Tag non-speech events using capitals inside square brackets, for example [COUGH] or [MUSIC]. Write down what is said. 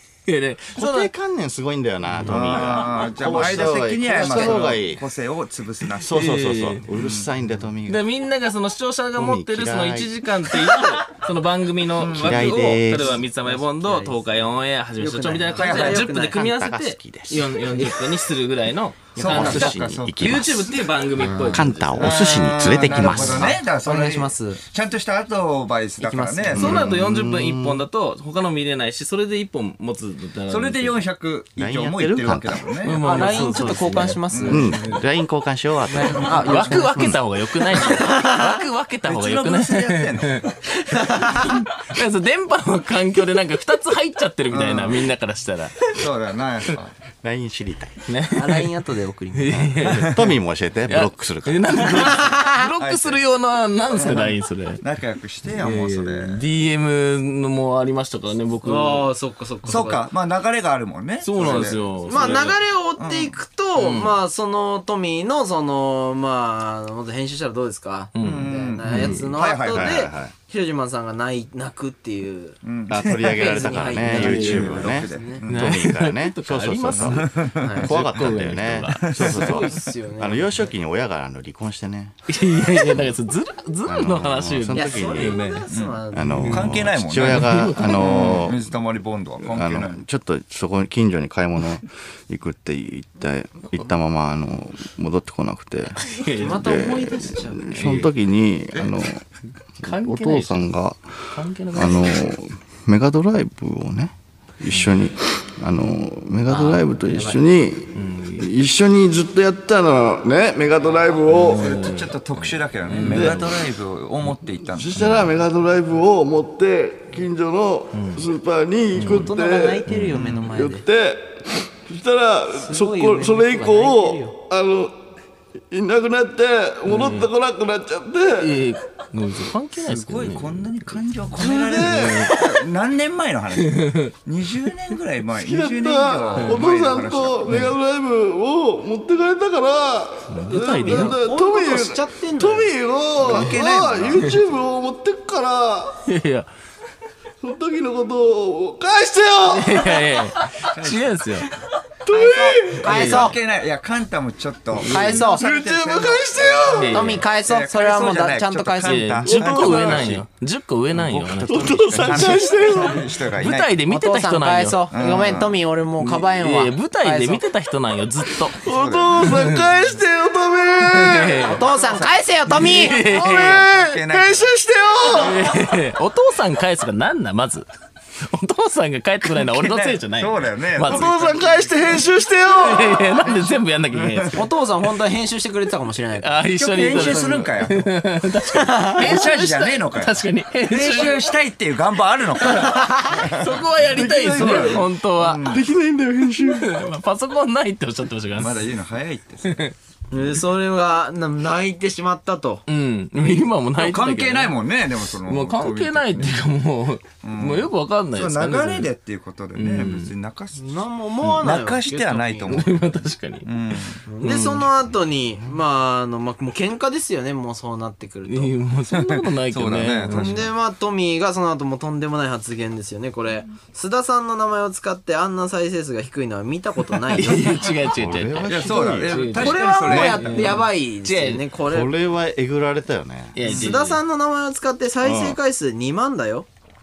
で固定観念すごいんだよな、トミーあがー。じゃあもう間的にはこまあうしたその方がいい。個性を潰すなそうそうそうそ。いううるさいんだよ、トミーでが。みんながその視聴者が持ってるその嫌1い時間っていうその番組の枠を嫌い例でえーすば「三つ葉ボンド」「東海オンエア」「はじめしょちょ」みたいな感じよくないで10分で組み合わせてカンタが好きですよん40分にするぐらいのう感なおんじ寿だが司に行きます。 YouTube っていう番組っぽいカンタをお寿司に連れてきますあー。なるほどねだからそおれ願いしますちゃんとしたアドバイスだからねそうなると40分1本だと他の見れないしそれで1本持つってなるんでそれで400以上もいってるわけだもんねうんあ LINE ちょっと交換しますうん。LINE 交換しよう、あと。あ枠分けた方が良くない枠分けた方が別良のくないブースでやってんのだ [LAUGHS] からその電波の環境でなんか2つ入っちゃってるみたいな、みんなからしたら。そうだよなやっぱ LINE 知りたい。 [LAUGHS] [LAUGHS] ね。あ LINE 後で送りますトミーも教えて、ブロックするからえ。なんでブロックブロックするような、なんすか、LINE それ。仲良くしてよもうそれ DM のもありましたからね、僕。ああそっかそっかそうかまあ流れがあるもんねそうなんですよ。まあそ流れれでを追っていくと、まあそのトミーのそのまあ本当編集したらどうですか、みたいなやつのはいはい後はいはいはでい広島さんが泣い泣くっていう、あ取り上げられたからね、ページに YouTube 入をったね。ページトに [LAUGHS] ミーからね。そうそうそうそう。 [LAUGHS] 怖かったんだよね。そうそうそう。ですよねあの幼少期に親があの離婚してね。いやいや、だからそのずる、ずるの話あのーそいのや時それにはねねそうなんだあの関係ないもんね父親があの水溜りボンドは関あ係ないのちょっとそこ近所に買い物行くって言った行ったままあの戻ってこなくてまた思い出しちゃうその時にあのお父さんがあのメガドライブをね一緒にあのメガドライブと一緒に一緒にずっとやってたのねメガドライブをちょっと特殊だけどねメガドライブを持っていったんだそしたらメガドライブを持って近所のスーパーに行く大人が泣いってるよ目の前言っでてそしたらそごいよこねそれ以泣いてる降あのいなくなって戻ってこなくなっちゃってええごめんなさい関係ないですすけどごいね。こんなに感情込められる何年前の話20年ぐらい前好きだ20っ年以たお上前父の話さんだとメガドライブを持ってかれたから舞台でだやだるだこトうミいうことしちゃってんだよートミーを関係ないもんな YouTube を持ってくからいやいや、その時のことを返してよいやいや、違うんですよ。トミ返そう関係ないいやカンタもちょっと返そうー YouTube 返してよいやいやトミー返そうそれはもうだちゃんと返そういやいや10個上ないよ。10個上ないよ。あの人お父さん返してよ人がい舞ない台で見ておた父さ人んなん返そよ。うごめんトミー俺もうかばえいんやわ、いや舞台で見てた人なんよ、ずっと。お父さん返してよトミーお父さん返せよトミートミ関係ーない返信してよお父さん返すがなんなんまずお父さんが帰ってこないのは俺のせいじゃないそうだよねまおず父さん返して編集してよいやいやなんで全部やんなきゃいけないんですかお父さん本当は編集してくれてたかもし [LAUGHS] れないからあ一緒結局に編集するんかよ編集時じゃねえのか [LAUGHS] よ確かに編編集集したいっていう願望あるのかよそこはやりたいですねできないんだよ本当は、できないんだよ編集 [LAUGHS] まあパソコンないっておっしゃってましたからまだ言うの早いって [LAUGHS] さでそれはな泣いてしまったとうん今もない関係ないももんねでもそのんもう関係ないっていうかもう、もうよくわかんないそですうか流ねれでっていうことでね別に泣かす何も思わない泣かしてはないと思う全然 [LAUGHS] 確かに、でその後にまああのまあもう喧嘩ですよねもうそうなってくるといやもうそんなことないけどそうだねね確かにでまあトミーがその後もとんでもない発言ですよねこれ須田さんの名前を使ってあんな再生数が低いのは見たことないよいや違う違う違う違ういやそうだいや確か [LAUGHS] にこれはもうやそれやばいですよねこれこれはえぐられたよねいや須田さんの名前を使って再生回数2万だよ